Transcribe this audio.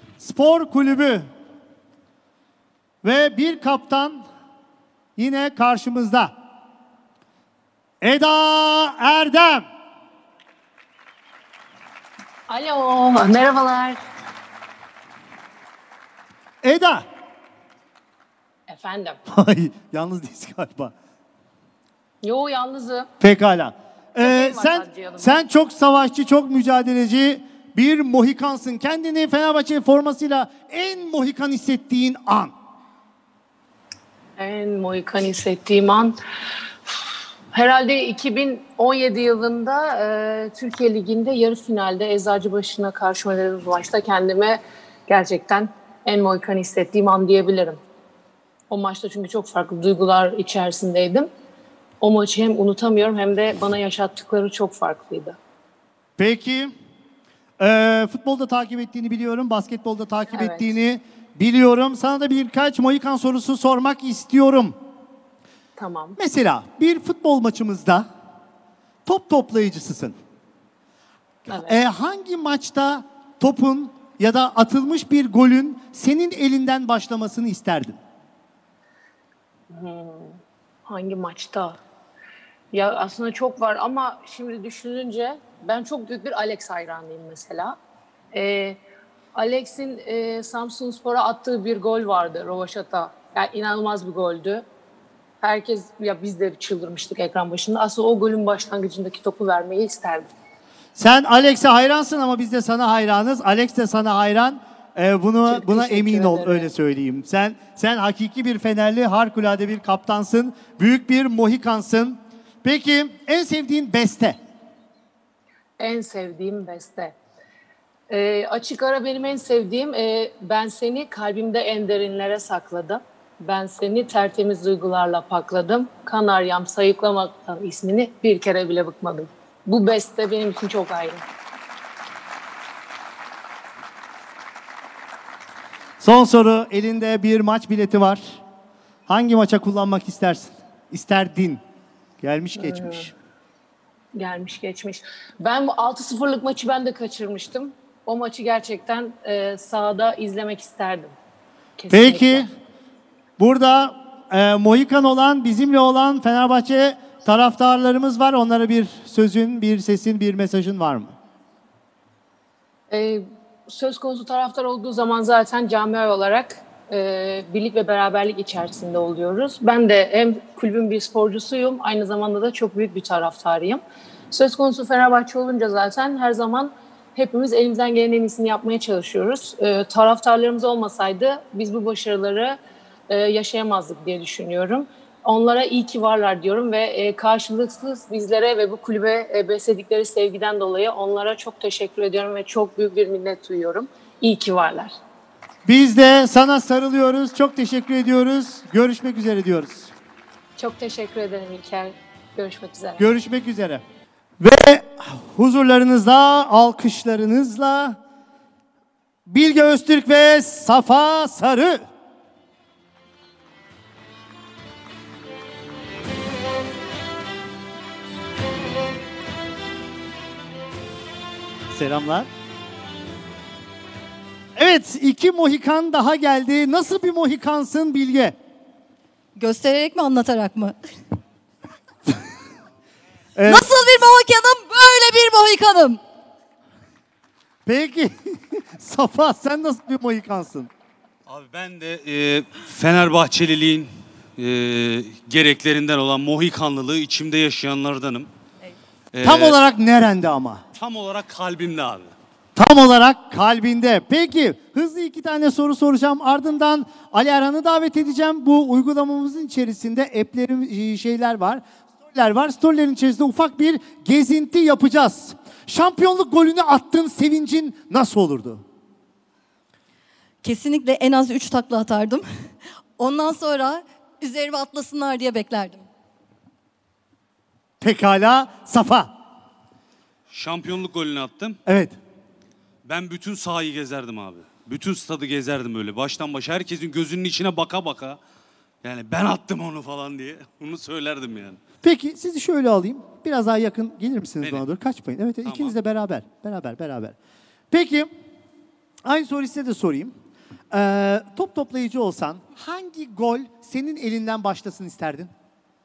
spor kulübü ve bir kaptan yine karşımızda. Eda Erdem. Alo, merhabalar. Eda. Efendim. Ay, yalnız değilsin galiba. Yo yalnızım. Pekala. Ee, sen sen çok savaşçı, çok mücadeleci bir mohikansın. Kendini Fenerbahçe formasıyla en mohikan hissettiğin an. En mohikan hissettiğim an herhalde 2017 yılında e, Türkiye Ligi'nde yarı finalde Eczacıbaşı'na karşı oynadığımız maçta kendime gerçekten en mohikan hissettiğim an diyebilirim. O maçta çünkü çok farklı duygular içerisindeydim. O maçı hem unutamıyorum hem de bana yaşattıkları çok farklıydı. Peki ee, futbolda takip ettiğini biliyorum, basketbolda takip Evet. ettiğini biliyorum. Sana da birkaç mohikan sorusu sormak istiyorum. Tamam. Mesela bir futbol maçımızda top toplayıcısısın. Evet. Ee, hangi maçta topun ya da atılmış bir golün senin elinden başlamasını isterdin? Hangi maçta? Ya aslında çok var ama şimdi düşününce ben çok büyük bir Alex hayranıyım mesela. Ee, Alex'in e, Samsun Spor'a attığı bir gol vardı Rovaşata. Yani inanılmaz bir goldü. Herkes ya biz de çıldırmıştık ekran başında. Aslında o golün başlangıcındaki topu vermeyi isterdim. Sen Alex'e hayransın ama biz de sana hayranız. Alex de sana hayran. Ee, bunu Çok buna emin ol ederim. öyle söyleyeyim. Sen sen hakiki bir Fenerli, harikulade bir kaptansın. Büyük bir mohikansın. Peki en sevdiğin beste? En sevdiğim beste. Ee, açık ara benim en sevdiğim e, ben seni kalbimde en derinlere sakladım. Ben seni tertemiz duygularla pakladım. Kanaryam sayıklamaktan ismini bir kere bile bıkmadım. Bu beste benim için çok ayrı. Son soru. Elinde bir maç bileti var. Hangi maça kullanmak istersin? İsterdin. Gelmiş geçmiş. Gelmiş geçmiş. Ben bu 6-0'lık maçı ben de kaçırmıştım. O maçı gerçekten e, sahada izlemek isterdim. Kesinlikle. Peki burada e, Mohikan olan, bizimle olan Fenerbahçe taraftarlarımız var. Onlara bir sözün, bir sesin, bir mesajın var mı? Ee, söz konusu taraftar olduğu zaman zaten camia olarak e, birlik ve beraberlik içerisinde oluyoruz. Ben de hem kulübün bir sporcusuyum, aynı zamanda da çok büyük bir taraftarıyım. Söz konusu Fenerbahçe olunca zaten her zaman hepimiz elimizden gelen en iyisini yapmaya çalışıyoruz. Ee, taraftarlarımız olmasaydı biz bu başarıları e, yaşayamazdık diye düşünüyorum. Onlara iyi ki varlar diyorum ve e, karşılıksız bizlere ve bu kulübe e, besledikleri sevgiden dolayı onlara çok teşekkür ediyorum ve çok büyük bir minnet duyuyorum. İyi ki varlar. Biz de sana sarılıyoruz. Çok teşekkür ediyoruz. Görüşmek üzere diyoruz. Çok teşekkür ederim İlker. Görüşmek üzere. Görüşmek üzere. Ve huzurlarınızda, alkışlarınızla Bilge Öztürk ve Safa Sarı. Selamlar. Evet, iki Mohikan daha geldi. Nasıl bir Mohikansın Bilge? Göstererek mi anlatarak mı? Evet. Nasıl bir Mohikanım? Böyle bir Mohikanım. Peki, Safa sen nasıl bir Mohikansın? Abi ben de e, Fenerbahçeliliğin e, gereklerinden olan Mohikanlılığı içimde yaşayanlardanım. E, Tam olarak nerende ama? tam olarak kalbimde abi. Tam olarak kalbinde. Peki hızlı iki tane soru soracağım. Ardından Ali Erhan'ı davet edeceğim. Bu uygulamamızın içerisinde app'lerin şeyler var. Storyler var. Storylerin içerisinde ufak bir gezinti yapacağız. Şampiyonluk golünü attığın sevincin nasıl olurdu? Kesinlikle en az 3 takla atardım. Ondan sonra üzerime atlasınlar diye beklerdim. Pekala Safa. Şampiyonluk golünü attım. Evet. Ben bütün sahayı gezerdim abi. Bütün stadı gezerdim öyle. Baştan başa herkesin gözünün içine baka baka. Yani ben attım onu falan diye. Bunu söylerdim yani. Peki sizi şöyle alayım. Biraz daha yakın gelir misiniz Beni. bana doğru? Kaçmayın. Evet Tamam. ikiniz de beraber. Beraber beraber. Peki Aynı soruyu size de sorayım. Ee, top toplayıcı olsan hangi gol senin elinden başlasın isterdin?